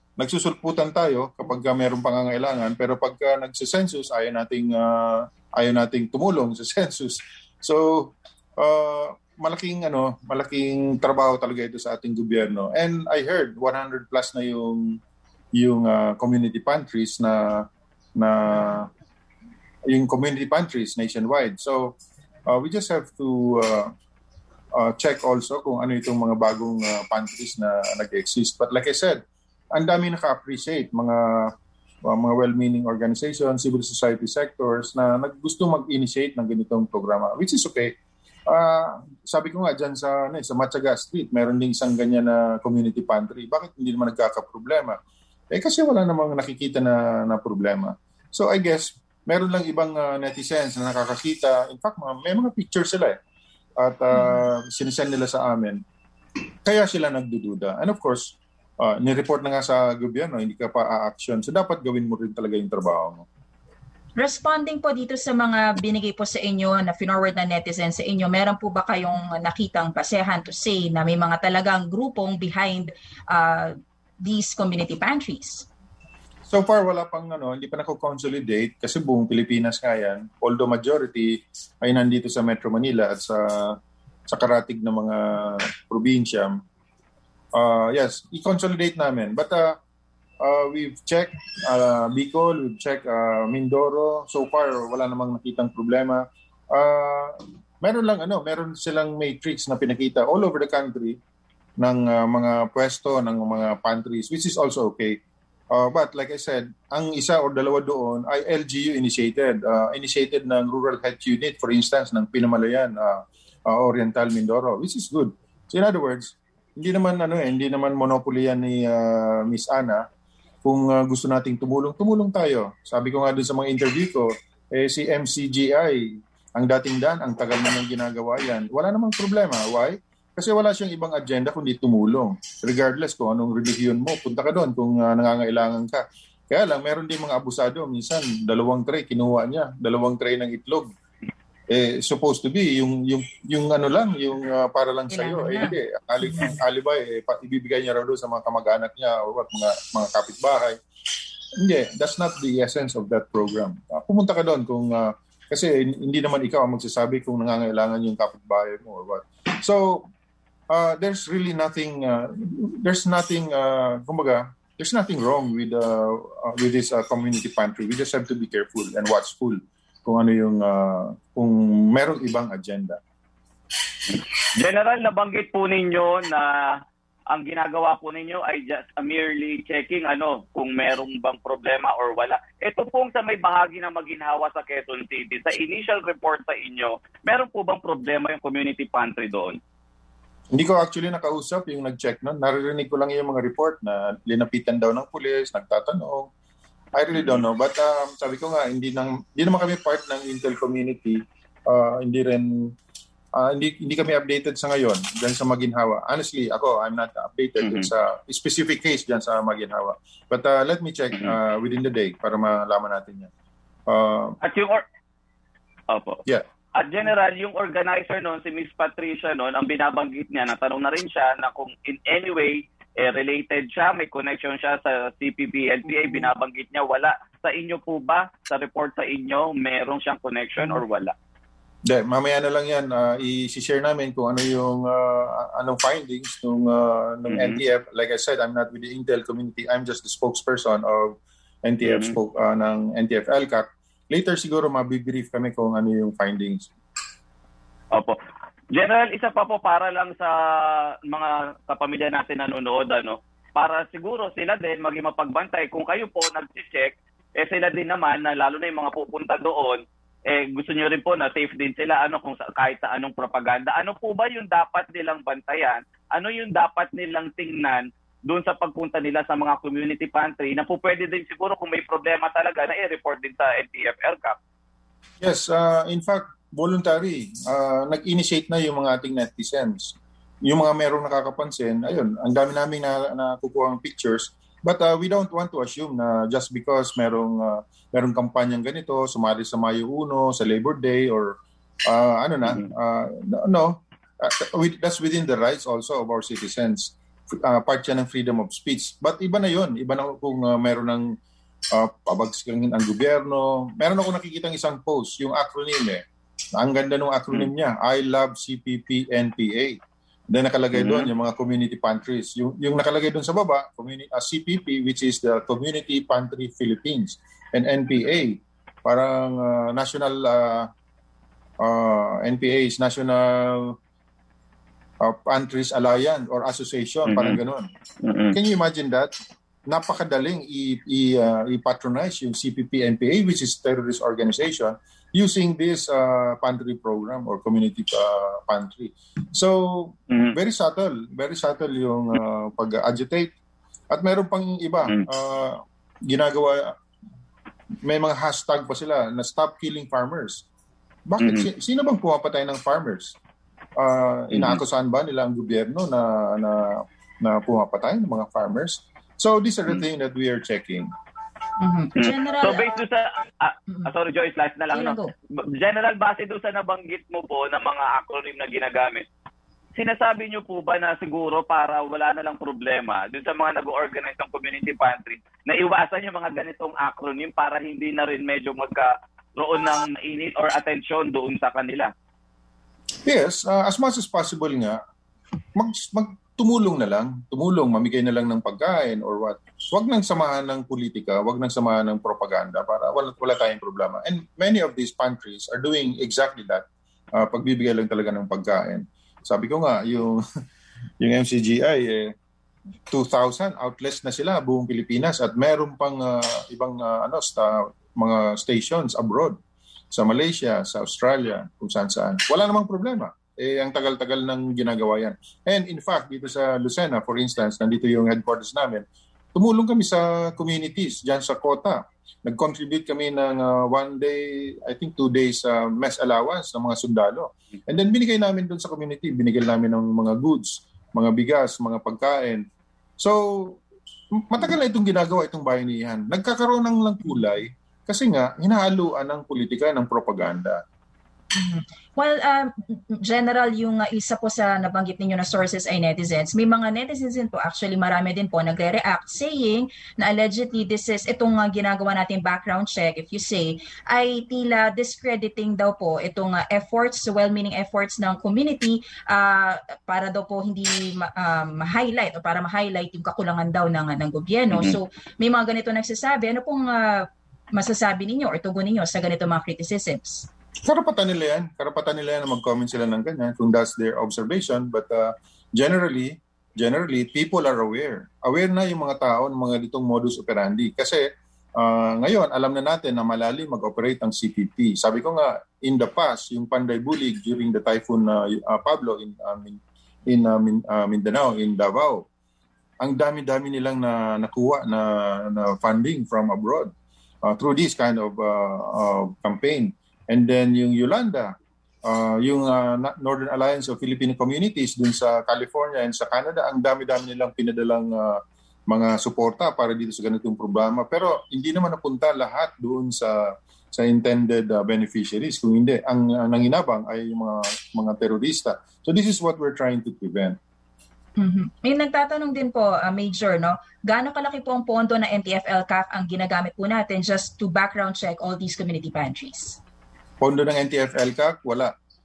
nagsusulputan tayo kapag uh, mayroong pangangailangan pero pag uh, nagse-census ayaw nating uh, ayaw nating tumulong sa census. So uh, malaking ano malaking trabaho talaga ito sa ating gobyerno. And I heard 100 plus na yung yung uh, community pantries na na yung community pantries nationwide. So uh, we just have to uh, uh, check also kung ano itong mga bagong uh, pantries na nag-exist. But like I said, ang dami naka-appreciate mga uh, mga well-meaning organizations, civil society sectors na naggusto mag-initiate ng ganitong programa, which is okay. Uh, sabi ko nga dyan sa, ano, sa Matyaga Street, meron din isang ganyan na community pantry. Bakit hindi naman nagkaka-problema? Eh kasi wala namang nakikita na, na problema. So I guess meron lang ibang uh, netizens na nakakakita. In fact, may mga pictures sila eh. At uh, mm. sinisend nila sa amin. Kaya sila nagdududa. And of course, uh, nireport na nga sa gobyerno, hindi ka pa a-action. So dapat gawin mo rin talaga yung trabaho mo. Responding po dito sa mga binigay po sa inyo na finorward na netizen sa inyo, meron po ba kayong nakitang basehan to say na may mga talagang grupong behind uh, these community pantries? So far, wala pang ano, hindi pa nako-consolidate kasi buong Pilipinas nga yan. Although majority ay nandito sa Metro Manila at sa sa karatig ng mga probinsya. Uh, yes, i-consolidate namin. But uh, uh, we've checked uh, Bicol, we've checked uh, Mindoro. So far, wala namang nakitang problema. Uh, meron lang ano, meron silang matrix na pinakita all over the country ng uh, mga pwesto ng mga pantries which is also okay Uh, but like I said, ang isa or dalawa doon ay LGU initiated. Uh, initiated ng Rural Health Unit, for instance, ng Pinamalayan, uh, uh, Oriental Mindoro, which is good. So in other words, hindi naman ano eh, hindi naman monopoly yan ni uh, Miss Ana. Kung uh, gusto nating tumulong, tumulong tayo. Sabi ko nga dun sa mga interview ko, eh si MCGI, ang dating dan, ang tagal na nang ginagawa yan. Wala namang problema. Why? Kasi wala siyang ibang agenda kundi tumulong. Regardless kung anong religion mo, punta ka doon kung uh, nangangailangan ka. Kaya lang, meron din mga abusado. Minsan, dalawang tray kinuha niya. Dalawang tray ng itlog. Eh, supposed to be, yung, yung, yung ano lang, yung uh, para lang sa iyo. Eh, hindi. Ali, alibay, eh, pa, ibibigay niya raw doon sa mga kamag-anak niya or what, mga, mga kapitbahay. Hindi. That's not the essence of that program. Uh, pumunta ka doon kung... Uh, kasi hindi naman ikaw ang magsasabi kung nangangailangan yung kapitbahay mo or what. So, uh, there's really nothing uh, there's nothing uh, kumbaga there's nothing wrong with uh, uh, with this uh, community pantry we just have to be careful and watchful kung ano yung uh, kung merong ibang agenda General nabanggit po ninyo na ang ginagawa po ninyo ay just uh, merely checking ano kung merong bang problema or wala. Ito pong sa may bahagi ng maginhawa sa Quezon City, sa initial report sa inyo, meron po bang problema yung community pantry doon? Hindi ko actually nakausap yung nag-check nun. Naririnig ko lang yung mga report na linapitan daw ng pulis, nagtatanong. I really don't know. But um, sabi ko nga, hindi, nang, hindi naman kami part ng Intel community. Uh, hindi rin, uh, hindi, hindi kami updated sa ngayon dyan sa Maginhawa. Honestly, ako, I'm not updated mm-hmm. sa specific case dyan sa Maginhawa. But uh, let me check uh, within the day para malaman natin yan. Uh, At yung... Or- Opo. Yeah. At general, yung organizer noon, si Miss Patricia noon, ang binabanggit niya, natanong na rin siya na kung in any way eh, related siya, may connection siya sa CPP, LPA, binabanggit niya, wala. Sa inyo po ba, sa report sa inyo, merong siyang connection or wala? De, mamaya na lang yan, uh, i-share namin kung ano yung uh, anong findings ng uh, ng mm-hmm. NTF. Like I said, I'm not with the Intel community. I'm just the spokesperson of NTF mm-hmm. spoke uh, ng NTF LCAC later siguro mabibrief kami kung ano yung findings. Opo. General, isa pa po para lang sa mga kapamilya natin nanonood, ano, para siguro sila din maging mapagbantay. Kung kayo po nag-check, eh sila din naman, na lalo na yung mga pupunta doon, eh gusto niyo rin po na safe din sila ano kung sa, kahit sa anong propaganda. Ano po ba yung dapat nilang bantayan? Ano yung dapat nilang tingnan doon sa pagpunta nila sa mga community pantry na po pwede din siguro kung may problema talaga na i-report din sa NTF LCAP. Yes, uh, in fact, voluntary. Uh, nag-initiate na yung mga ating netizens. Yung mga merong nakakapansin, ayun, ang dami namin na nakukuha ng pictures. But uh, we don't want to assume na just because merong uh, merong kampanyang ganito, sumali sa Mayo 1, sa Labor Day, or uh, ano na, uh, no, uh, that's within the rights also of our citizens uh, part yan ng freedom of speech. But iba na yon Iba na kung uh, meron ng uh, pabagskangin ang gobyerno. Meron ako nakikita isang post, yung acronym eh. Ang ganda ng acronym hmm. niya, I love CPP NPA. Then nakalagay mm-hmm. doon yung mga community pantries. Yung, yung nakalagay doon sa baba, community, uh, CPP which is the Community Pantry Philippines and NPA parang uh, national uh, uh, NPA is National uh, Pantries Alliance or Association, mm-hmm. parang ganun. Mm-hmm. Can you imagine that? Napakadaling i- i- uh, i-patronize yung CPP-NPA, which is terrorist organization, using this uh, pantry program or community uh, pantry. So, mm-hmm. very subtle. Very subtle yung uh, pag-agitate. At meron pang iba. Mm-hmm. Uh, ginagawa, may mga hashtag pa sila na stop killing farmers. Bakit? Mm-hmm. Sino bang pumapatay ng farmers? Uh, inaakusahan ba nila ang gobyerno na na na pumapatay ng mga farmers? So these are the things that we are checking. Mm-hmm. General, so based do sa uh, uh, sorry Joyce last na lang no. General base do sa nabanggit mo po ng mga acronym na ginagamit. Sinasabi niyo po ba na siguro para wala na lang problema dun sa mga nag-organize ng community pantry na iwasan yung mga ganitong acronym para hindi na rin medyo magkaroon ng init or attention doon sa kanila? Yes, uh, as much as possible nga, mag, magtumulong na lang. Tumulong, mamigay na lang ng pagkain or what. Huwag nang samahan ng politika, huwag nang samahan ng propaganda para wala, wala tayong problema. And many of these pantries are doing exactly that. Uh, pagbibigay lang talaga ng pagkain. Sabi ko nga, yung, yung MCGI, eh, 2,000 outlets na sila buong Pilipinas at meron pang uh, ibang uh, ano sta, mga stations abroad sa Malaysia, sa Australia, kung saan saan. Wala namang problema. Eh, ang tagal-tagal ng ginagawa yan. And in fact, dito sa Lucena, for instance, nandito yung headquarters namin, tumulong kami sa communities dyan sa Kota. Nag-contribute kami ng uh, one day, I think two days uh, mess allowance ng mga sundalo. And then binigay namin doon sa community, binigay namin ng mga goods, mga bigas, mga pagkain. So, matagal na itong ginagawa itong bayanihan. Nagkakaroon ng lang kulay kasi nga hinahaluan ng politika ng propaganda. Well, um, general, yung uh, isa po sa nabanggit ninyo na sources ay netizens. May mga netizens din po, actually marami din po nagre-react saying na allegedly this is, itong uh, ginagawa nating background check, if you say, ay tila discrediting daw po itong uh, efforts, well-meaning efforts ng community uh, para daw po hindi uh, ma-highlight o para ma-highlight yung kakulangan daw ng, ng gobyerno. Mm-hmm. So, may mga ganito nagsasabi. Ano pong uh, masasabi ninyo or tugon ninyo sa ganito mga criticisms? Karapatan nila yan. Karapatan nila yan na mag-comment sila ng ganyan kung that's their observation. But uh, generally, generally, people are aware. Aware na yung mga tao ng mga ditong modus operandi. Kasi uh, ngayon, alam na natin na malalim mag-operate ang CPP. Sabi ko nga, in the past, yung Panday Bulig during the typhoon uh, uh, Pablo in, uh, in, in uh, Min, uh, Mindanao, in Davao, ang dami-dami nilang na nakuha na, na funding from abroad uh, through this kind of uh, uh, campaign. And then yung Yolanda, uh, yung uh, Northern Alliance of Filipino Communities dun sa California and sa Canada, ang dami-dami nilang pinadalang uh, mga suporta para dito sa ganitong programa. Pero hindi naman napunta lahat doon sa sa intended uh, beneficiaries. Kung hindi, ang uh, nanginabang ay yung mga, mga terorista. So this is what we're trying to prevent. Mm-hmm. May nagtatanong din po, uh, Major, no? gaano kalaki po ang pondo na NTF-LCAC ang ginagamit po natin just to background check all these community pantries? Pondo ng NTF-LCAC, wala.